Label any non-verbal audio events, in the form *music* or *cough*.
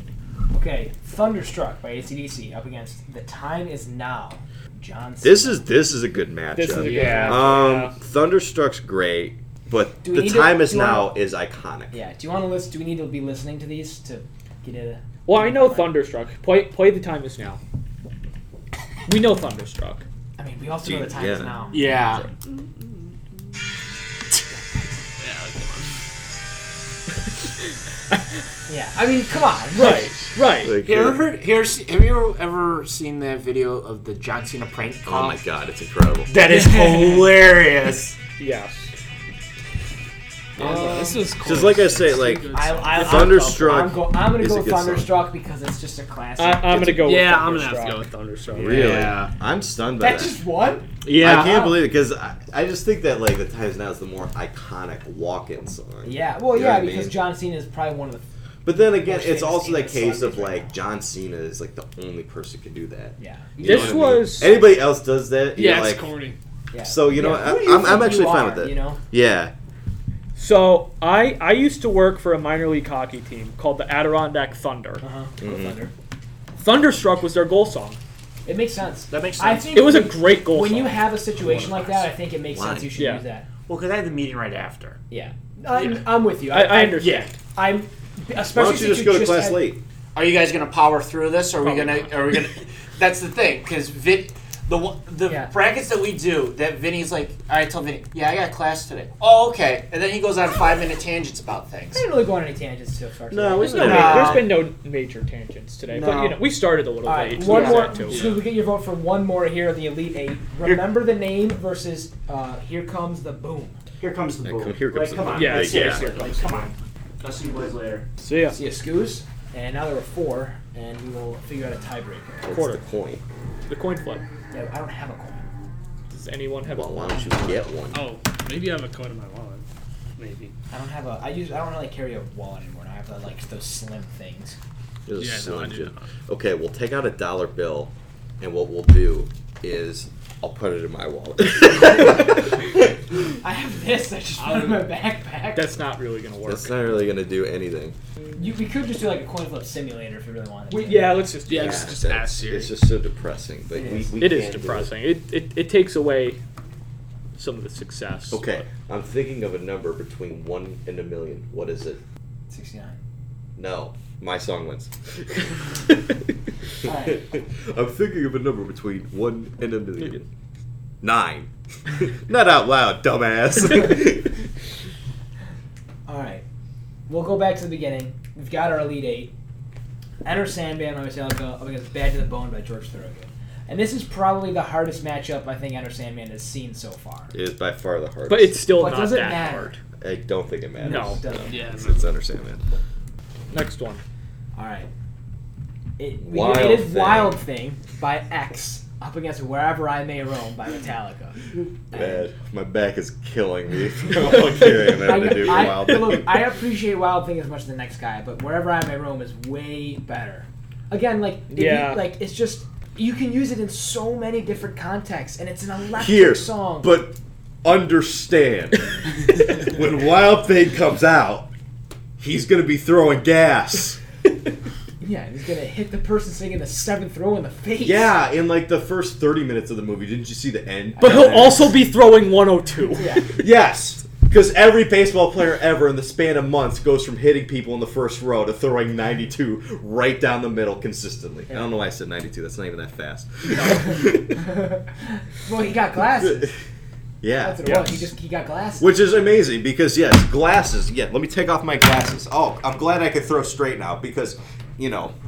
okay. Thunderstruck by ACDC up against The Time Is Now. John. Cena. this is this is a good matchup. This is a good Yeah. um, yeah. Thunderstruck's great, but Do we the need to- time is do you wanna- now is iconic. Yeah. Do you want to list? Do we need to be listening to these to get a? Well, I know Thunderstruck. Play, play the time is now. We know Thunderstruck. I mean, we also Do know you- The Time Is yeah. Now. Yeah. Yeah. I mean, come on. Right, right. Like, Have you ever uh, heard, here's, have you ever seen that video of the John Cena prank call? oh my god, it's incredible. *laughs* That is hilarious. Yes. this is cool. Just like I say, like I, I, Thunderstruck I'm, go, I'm gonna is a go good song. Thunderstruck because it's just a classic. I, I'm gonna go. yeah, with I'm gonna have Thunderstruck. to go with Thunderstruck. really, Yeah. I'm stunned by that that. just one. Yeah. I can't believe it because I, I just think that like the times now is the more iconic walk-in song. Yeah. Well, You know what yeah, I mean? because John Cena is probably one of the. But then again, Most it's famous also that Cena case of celebrities right like John Cena is like the only person can do that. Yeah. You know This what I mean? was- anybody else does that. you're Yeah, like- it's corny. Yeah. So, you know Yeah, what, who do I- you I'm- I'm think actually you fine are, with it. You know. Yeah, So I I used to work for a minor league hockey team called the Adirondack Thunder. Uh huh. Mm-hmm. Thunder. Thunderstruck was their goal song. It makes sense. That makes I sense. think It was a when- great goal When song. you have a situation like that, I think it makes sense. You should Yeah. use that. well, because I had the meeting right after. Yeah. I'm, I'm with you. I, I understand. I'm. why Especially don't you since just go to just class had- late? Are you guys gonna power through this? Or are we Probably gonna? Are we gonna? That's the thing, because Vin, the one- the Yeah. brackets that we do, that Vinny's like, I tell Vinny, yeah, I got class today. Oh, okay, and then he goes on five minute tangents about I things. didn't really go on any tangents so far. No, There's, no No. ma- there's been no major tangents today, but you No. know we started a little All late. right, so one there's more. that too. So we get your vote for one more here, the Elite Eight. Remember the name versus uh, Here Comes the Boom. Here comes the boom. here comes like, the come boom. on. Yeah, let's yeah. see this. Like, come on. I'll see you boys later. See ya. See ya, Scoos. And now there are four, and we will figure out a tiebreaker. It's quarter. the coin. The coin flip. Yeah, I don't have a coin. It's Does anyone have Well, a why don't you get one? Oh, maybe I have a card *laughs* in my wallet. Maybe. I don't have a. I use. I don't really carry a wallet anymore. I have uh, like those slim things. *laughs* It was Yeah, no, Slim I do Jim. not. Okay, we'll take out a dollar bill, and what we'll do is I'll put it in my wallet. I have this. I just put in Um, my backpack. That's not really gonna work. That's not really gonna do anything. You, we could just do like a coin flip simulator if you really wanted. We, to. yeah, let's just. Yeah, it's just that- ass Siri. It's just so depressing, but It we, is. we It is can't do depressing. It, it it takes away some of the success. Okay, I'm thinking of a number between one and a million. What is it? Sixty-nine. No, my song wins. *laughs* Alright. *laughs* I'm thinking of a number between one and a million. *laughs* Nine. Not out loud, dumbass. All right. We'll go back to the beginning. We've got our Elite Eight. Enter Sandman Lamiselka up against Bad to the Bone by George Thorogood. And this is probably the hardest matchup I think Enter Sandman has seen so far. it is by far the hardest. But it's still But not does it that matter? hard. I don't think it matters. No. it doesn't. Yeah. It's, it's Enter Sandman. Next one. All right. It, we Wild it is Thing. Wild Thing by X up against Wherever I May Roam by Metallica. Bad. My back is killing me. *laughs* okay, I'm having to do I- *laughs* wild. Look, I appreciate Wild Thing as much as the next guy, but Wherever I May Roam is way better. Again, like if you- Yeah. like it's just you can use it in so many different contexts, and it's an electric *laughs* Here, song. but *laughs* understand when Wild Thing comes out, he's gonna be throwing gas. yeah, and he's gonna hit the person singing the seventh row in the face. Yeah, in like the first 30 minutes of the movie. Didn't you see the end? But he'll also be throwing 102. yeah. Yes! Because every baseball player ever in the span of months goes from hitting people in the first row to throwing 92 right down the middle consistently. I don't know why I said 92. That's not even that fast. well, he got glasses. yeah. That's what it was. He just he got glasses. Which is amazing because yes, glasses. Yeah, let me take off my glasses. Oh, I'm glad I could throw straight now because, you know,